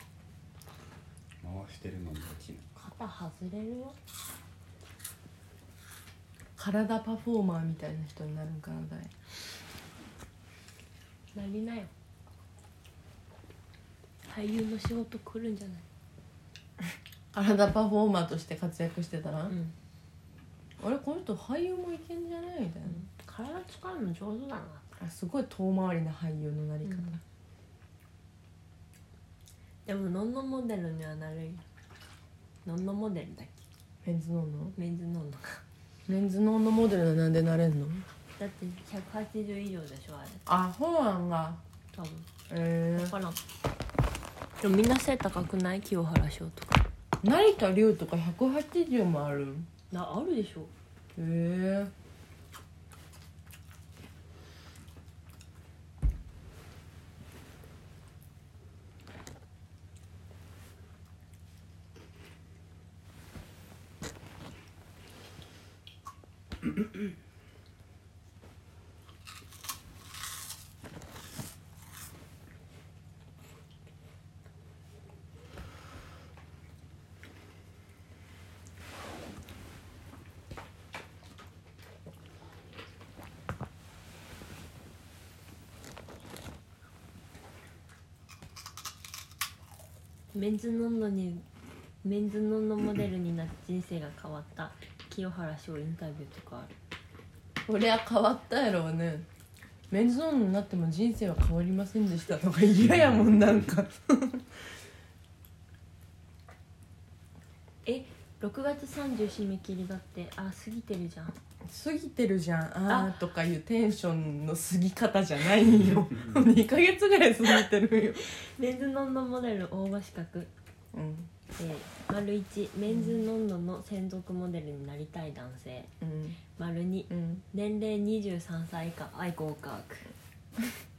れ回してるのに落ちない肩外れるよ体パフォーマーみたいな人になるんかな大なりなよ俳優の仕事来るんじゃない体パフォーマーとして活躍してたら、うんあれこの人俳優もいけんじゃないみたいな、体使うの上手だなあすごい遠回りな俳優のなり方、うんでもノンノモデルにはなるよノンノモデルだっけメンズノンのメンズノンノかメンズノンのモデルはなんでなれんのだって180以上でしょあれあそうなんだ多分え分からんでもみんな背高くない清原翔とかー、成田龍とか180もあるなあるでしょへえメンズノンノにメンズノンノモデルになって人生が変わった清原翔インタビューとかあるこりゃ変わったやろうねメンズノンノになっても人生は変わりませんでしたとか嫌やもんなんかえ6月30締め切りだってあ過ぎてるじゃん過ぎてるじゃんあーとかいうテンションの過ぎ方じゃないよ 2ヶ月ぐらい過ぎてるよ、メンズノンノモデル応募資格うんえー、丸一メンズノンノの専属モデルになりたい男性うん丸二うん年齢23歳以下愛好科学